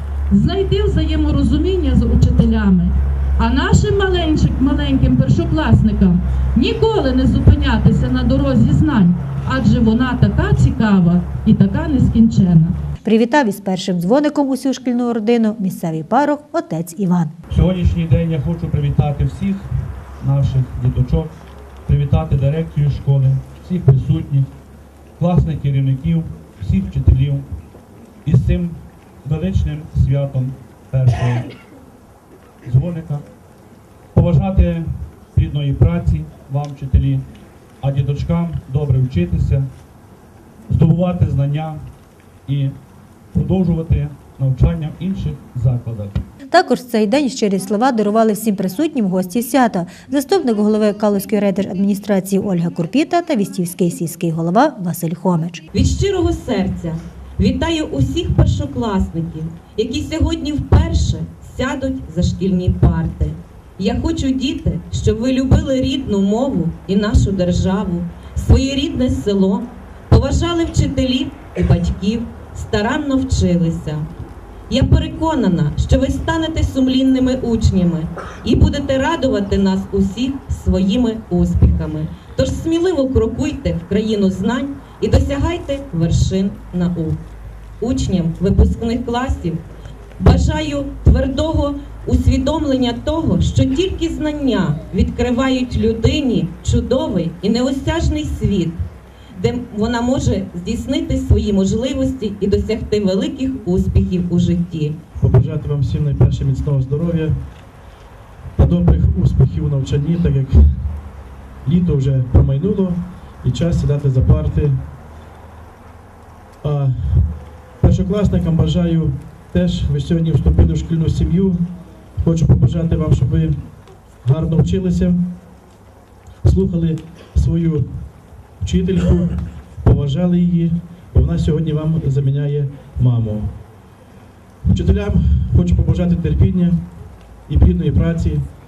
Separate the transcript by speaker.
Speaker 1: знайти взаєморозуміння з учителями, а нашим маленьким, маленьким першокласникам ніколи не зупинятися на дорозі знань, адже вона така цікава і така нескінченна.
Speaker 2: Привітав із першим дзвоником усю шкільну родину місцевий парох отець Іван.
Speaker 3: В Сьогоднішній день я хочу привітати всіх наших діточок, привітати дирекцію школи, всіх присутніх, класних керівників, всіх вчителів із цим величним святом першого дзвоника. Поважати плідної праці вам, вчителі, а діточкам добре вчитися, здобувати знання і продовжувати навчання в інших закладах.
Speaker 2: Також цей день щирі слова дарували всім присутнім гості свята. Заступник голови Калузької райдержадміністрації Ольга Курпіта та Вістівський сільський голова Василь Хомич.
Speaker 4: Від щирого серця вітаю усіх першокласників, які сьогодні вперше сядуть за шкільні парти. Я хочу, діти, щоб ви любили рідну мову і нашу державу, своє рідне село, поважали вчителів і батьків, старанно вчилися. Я переконана, що ви станете сумлінними учнями і будете радувати нас усіх своїми успіхами. Тож сміливо крокуйте в країну знань і досягайте вершин наук. Учням випускних класів бажаю твердого усвідомлення того, що тільки знання відкривають людині чудовий і неосяжний світ, де вона може здійснити свої можливості і досягти великих успіхів у житті.
Speaker 5: побажати вам всім найперше міцного здоров'я та добрих успіхів у навчанні, так як літо вже промайнуло і час сідати за парти. А першокласникам бажаю теж, ви сьогодні вступили в шкільну сім'ю. Хочу побажати вам, щоб ви гарно вчилися, слухали свою вчительку, поважали її, бо вона сьогодні вам заміняє маму. Вчителям хочу побажати терпіння і плідної праці.